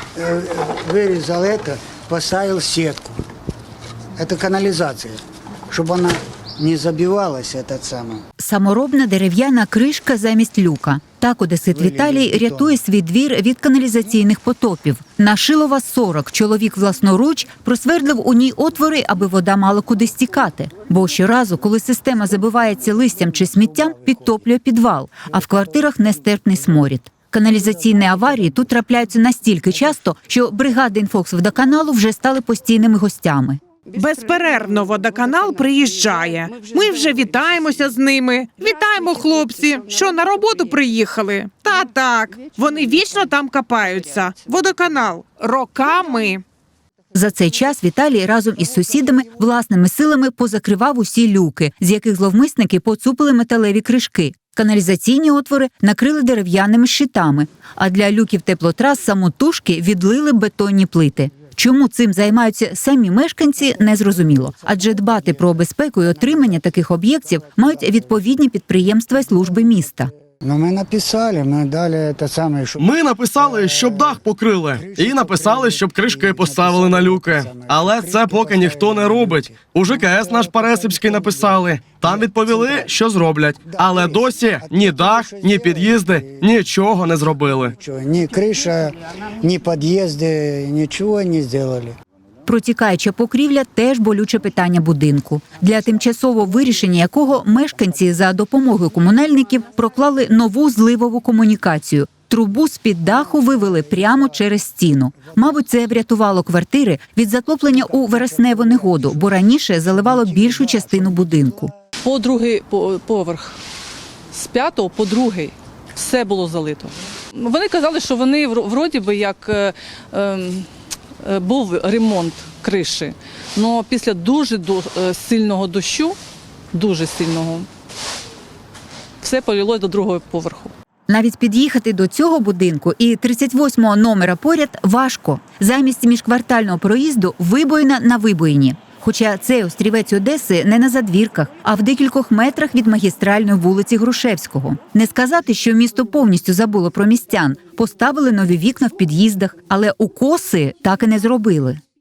э, э, вырезал это, поставил сетку. Это канализация, чтобы она не забивалась этот самый. Саморобна дерев'яна кришка замість люка. Так одесит Віталій рятує свій двір від каналізаційних потопів. На Шилова 40 чоловік власноруч просвердлив у ній отвори, аби вода мала куди стікати. Бо щоразу, коли система забивається листям чи сміттям, підтоплює підвал, а в квартирах нестерпний сморід. Каналізаційні аварії тут трапляються настільки часто, що бригади інфоксводоканалу вже стали постійними гостями. Безперервно водоканал приїжджає. Ми вже вітаємося з ними. Вітаємо, хлопці, що на роботу приїхали. Та так, вони вічно там копаються. Водоканал роками. За цей час Віталій разом із сусідами власними силами позакривав усі люки, з яких зловмисники поцупили металеві кришки. Каналізаційні отвори накрили дерев'яними щитами, а для люків теплотрас самотужки відлили бетонні плити. Чому цим займаються самі мешканці, не зрозуміло. Адже дбати про безпеку і отримання таких об'єктів мають відповідні підприємства і служби міста. Ну, ми написали, ми дали те саме, що ми написали, щоб дах покрили, і написали, щоб кришки поставили на люки. Але це поки ніхто не робить. У ЖКС наш паресипський написали. Там відповіли, що зроблять, але досі ні дах, ні під'їзди нічого не зробили. ні криша, ні під'їзди, нічого не зробили. Протікаюча покрівля теж болюче питання будинку, для тимчасового вирішення якого мешканці за допомогою комунальників проклали нову зливову комунікацію. Трубу з під даху вивели прямо через стіну. Мабуть, це врятувало квартири від затоплення у вересневу негоду, бо раніше заливало більшу частину будинку. по другий по- поверх. З п'ятого по другий все було залито. Вони казали, що вони вро- вроді би як е, е, був ремонт криші. але після дуже е, сильного дощу, дуже сильного, все полілося до другого поверху. Навіть під'їхати до цього будинку і 38-го номера поряд важко. Замість міжквартального проїзду вибоїна на вибоїні. Хоча цей острівець Одеси не на задвірках, а в декількох метрах від магістральної вулиці Грушевського. Не сказати, що місто повністю забуло про містян, поставили нові вікна в під'їздах, але укоси так і не зробили.